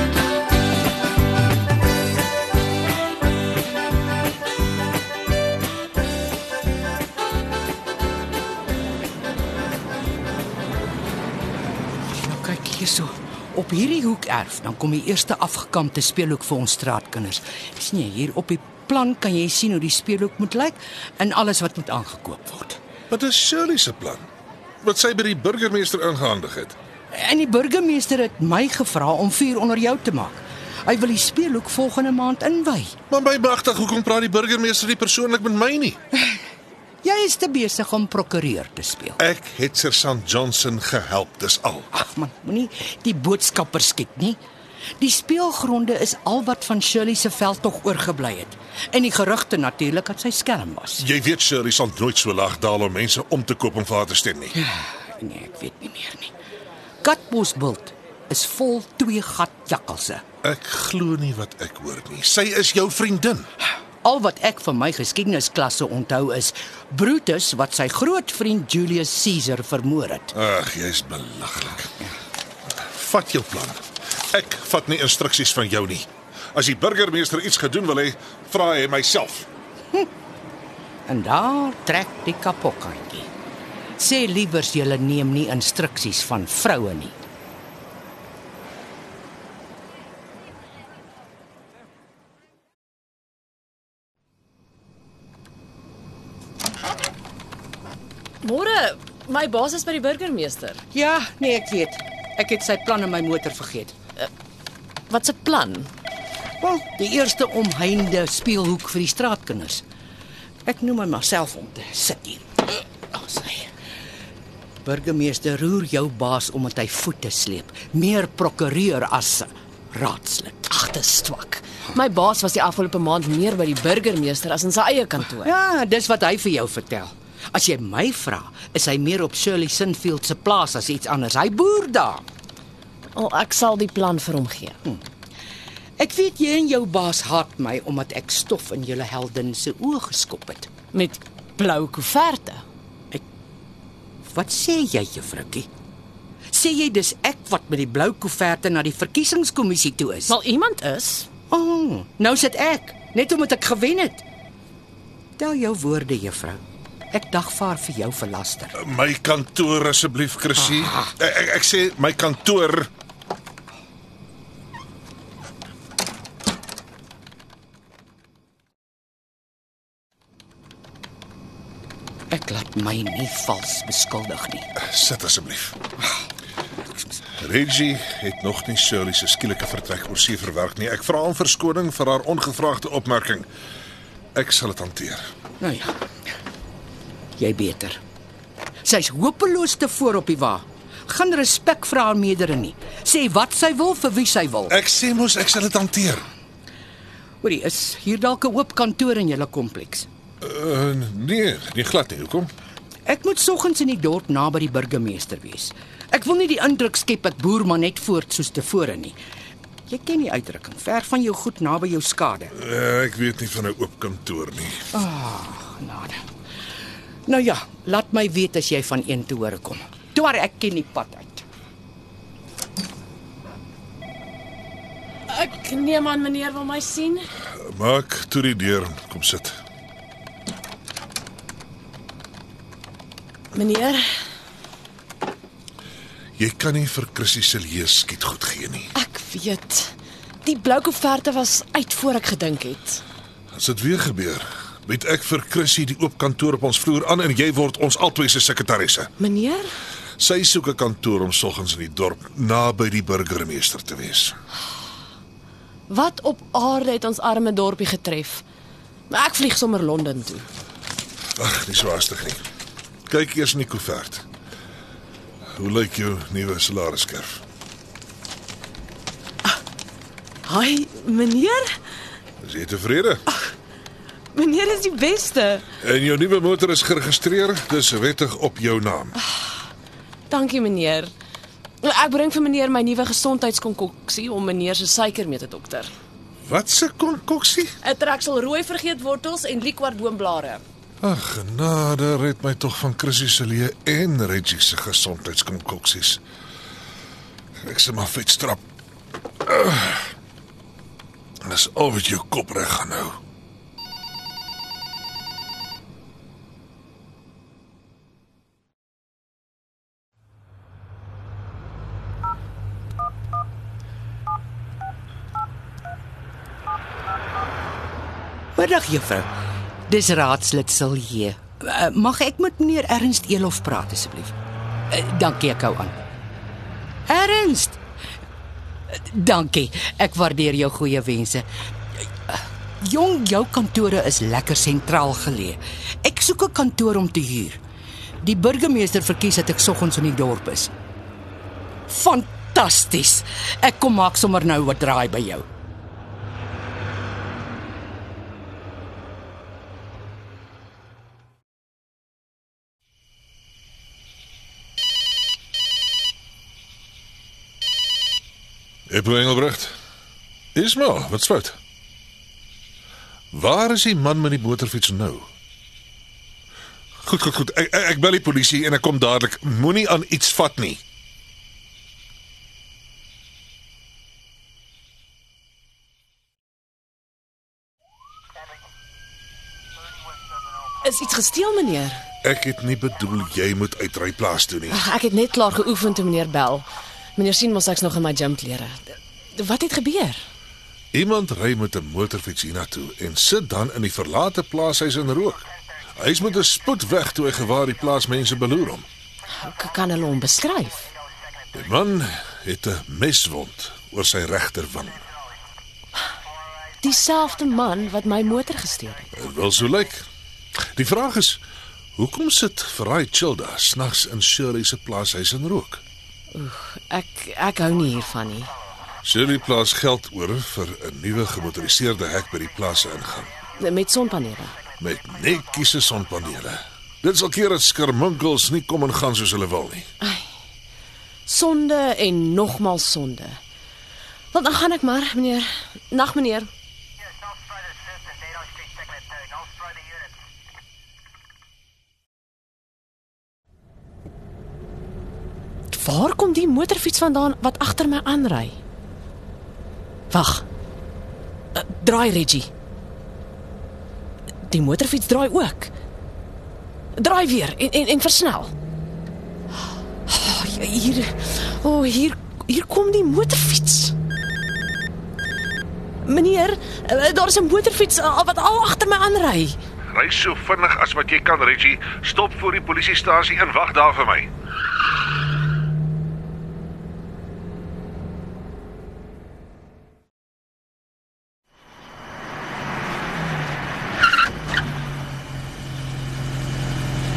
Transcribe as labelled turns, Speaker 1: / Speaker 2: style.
Speaker 1: Op hierdie hoek erf, dan kom die eerste afgekampte speelhoek vir ons straatkinders. sien jy hier op die plan kan jy sien hoe die speelhoek moet lyk en alles wat moet aangekoop word.
Speaker 2: Wat is Shirley se plan? Wat sy by die burgemeester ingehandig het.
Speaker 1: En die burgemeester het my gevra om vuur onder jou te maak. Hy wil die speelhoek volgende maand inwy.
Speaker 2: Maar my magtig, hoekom praat die burgemeester nie persoonlik met my nie?
Speaker 1: Jy is te besig om prokureur te speel.
Speaker 2: Ek het Sergeant Johnson gehelp, dis al.
Speaker 1: Ag man, moenie die boodskapper skiet nie. Die speelgronde is al wat van Shirley se veldtog oorgebly het. En die gerugte natuurlik dat sy skelm was.
Speaker 2: Jy weet Shirley sal nooit so laag daal om mense om te koop om vir haar te stem nie.
Speaker 1: Nee, ek weet nie meer nie. Katbosbult is vol twee gat jakkalse.
Speaker 2: Ek glo nie wat ek hoor nie. Sy is jou vriendin.
Speaker 1: Al wat ek van my geskiedenisklasse onthou is Brutus wat sy grootvriend Julius Caesar vermoor het.
Speaker 2: Ag, jy's belaglik. Vat jou plan. Ek vat nie instruksies van jou nie. As die burgemeester iets gedoen wil hê, vra hy myself.
Speaker 1: En daar trek die kapokkantjie. Sê liewers jy neem nie instruksies van vroue nie.
Speaker 3: Môre, my baas is by die burgemeester.
Speaker 1: Ja, nee, ek weet. Ek het sy plan in my motor vergeet.
Speaker 3: Wat 'n plan?
Speaker 1: Wel, die eerste omheinde speelhoek vir die straatkinders. Ek noem my myself om te sit hier. Ag, sy. Burgemeester roer jou baas omdat hy voete sleep. Meer prokureur as raadslid.
Speaker 3: Ag, dis swak. My baas was die afgelope maand meer by die burgemeester as in sy eie kantoor.
Speaker 1: Ja, dis wat hy vir jou vertel. As jy my vra, is hy meer op Shirley Sinfield se plaas as iets anders. Hy boer daar.
Speaker 3: Al ek sal die plan vir hom gee.
Speaker 1: Ek weet jy en jou baas haat my omdat ek stof in julle heldin se oë geskop het.
Speaker 3: Met blou koeverte.
Speaker 1: Wat sê jy, juffroukie? Sê jy dis ek wat met die blou koeverte na die verkiesingskommissie toe is?
Speaker 3: Sal iemand is?
Speaker 1: O, oh, nou sit ek, net omdat ek gewen het. Tel jou woorde, juffrou. Ek dagvaar vir jou verlaster.
Speaker 2: My kantoor asseblief, Chrissy.
Speaker 1: Ah.
Speaker 2: Ek, ek ek sê my kantoor.
Speaker 1: Ek laat my nie vals beskuldig nie.
Speaker 2: Sit asseblief. Reggie het nog nie Shirley se skielike vertrek oor see verwerk nie. Ek vra om verskoning vir haar ongevraagde opmerking. Ek sal dit hanteer.
Speaker 1: Nou ja. Jy beter. Sy's hopeloos te voor op die wa. Geen respek vir haar meerdere nie. Sê wat sy wil vir wie sy wil.
Speaker 2: Ek sê mos ek sal dit hanteer.
Speaker 1: Hoorie, is hier dalk 'n oop kantoor in julle kompleks?
Speaker 2: Uh, nee, nie glad nie. Hoekom?
Speaker 1: Ek moet soggens in die dorp naby die burgemeester wees. Ek wil nie die indruk skep ek boer maar net voort soos tevore nie. Jy ken die uitdrukking, ver van jou goed naby jou skade.
Speaker 2: Uh, ek weet nie van 'n oop kantoor nie.
Speaker 1: Genade. Nou ja, laat my weet as jy van een te hore kom. Toe ek ken die pad uit.
Speaker 3: Ek neem aan meneer wil my sien.
Speaker 2: Maak toe die deur kom sit.
Speaker 3: Meneer,
Speaker 2: Jy kan nie vir Chrissy se lees skiet goed gee nie.
Speaker 3: ek weet. Die blou koeverte was uit voor ek gedink het.
Speaker 2: As dit weer gebeur, bied ek vir Chrissy die oop kantoor op ons vloer aan en jy word ons albei se sekretarisse.
Speaker 3: Meneer,
Speaker 2: Sy soek 'n kantoor om soggens in die dorp naby die burgemeester te wees.
Speaker 3: wat op aarde het ons arme dorpie getref? Maar ek vlieg sommer Londen toe.
Speaker 2: Ag, nie so haastig nie. Kyk eers in die koevert. Hoe lyk jou nuwe salarisskerf?
Speaker 3: Haai, meneer?
Speaker 2: Is jy tevrede?
Speaker 3: Meneer is die beste.
Speaker 2: En jou nuwe motor is geregistreer, dis wettig op jou naam.
Speaker 3: Dankie meneer. Ek bring vir meneer my nuwe gesondheidskonkoksie om meneer se suiker mee te dokter.
Speaker 2: Wat se konkoksie?
Speaker 3: 'n Treksel rooi vergeetwortels en liquorboomblare.
Speaker 2: Ag, genade, red my tog van Chrissy se leë en Reggie se gesondheidskonkooksies. Ek sê maar vet strap. Uh, Dis al wat jou kop reg gaan hou.
Speaker 1: Middag juffrou. Dis raadslid Silje. Uh, mag ek met meneer Ernst Elof praat asseblief? Uh, dankie ek hou aan. Ernst. Uh, dankie. Ek waardeer jou goeie wense. Uh, jong, jou kantore is lekker sentraal geleë. Ek soek 'n kantoor om te huur. Die burgemeester verkies dat ek soggens in die dorp is. Fantasties. Ek kom maak sommer nou wat draai by jou.
Speaker 2: Eppo Engelbrecht. Ismael, wat's fout? Waar is die man met die motorfiets nou? Goed, goed, goed. Ek ek, ek bel die polisie en ek kom dadelik. Moenie aan iets vat nie.
Speaker 3: Is iets gesteel meneer?
Speaker 2: Ek het nie bedoel jy moet uitry plaas toe nie.
Speaker 3: Ag, ek het net klaar geoefen toe meneer bel. Meneer sien mos ek's nog in my gymklere. Wat het gebeur?
Speaker 2: Iemand ry met 'n motorfiets hiernatoe en sit dan in die verlate plaashuis en rook. Hy is met 'n spoed weg toe hy gewaar die plaasmense beloer hom.
Speaker 3: Ek kan hulle hom beskryf.
Speaker 2: Die man het 'n meswond oor sy regterwang.
Speaker 3: Dieselfde man wat my motor gesteel het.
Speaker 2: Dit wil so lyk. Die vraag is, hoekom sit Vraai Childa snags in Shirley se plaashuis en rook?
Speaker 3: Ek ek hou nie hiervan nie.
Speaker 2: Shirley plaas geld oor vir 'n nuwe gemotoriseerde hek by die plaas se ingang
Speaker 3: Met sonpanele.
Speaker 2: met netjiese sonpanele. Dit sal keer dat skermunkels nie kom en gaan soos hulle wil nie.
Speaker 3: Sonde en nogmaals sonde. Wel dan gaan ek maar, meneer. Nag meneer. Waar kom die motorfiets vandaan wat agter my aanry? Wag. Uh, draai Reggie. Die motorfiets draai ook. Draai weer en en, en versnel. Oh, hier O, oh, hier hier kom die motorfiets. Meneer, uh, daar is 'n motorfiets uh, wat al agter my aanry.
Speaker 2: Ry so vinnig as wat jy kan, Reggie. Stop voor die polisiestasie en wag daar vir my.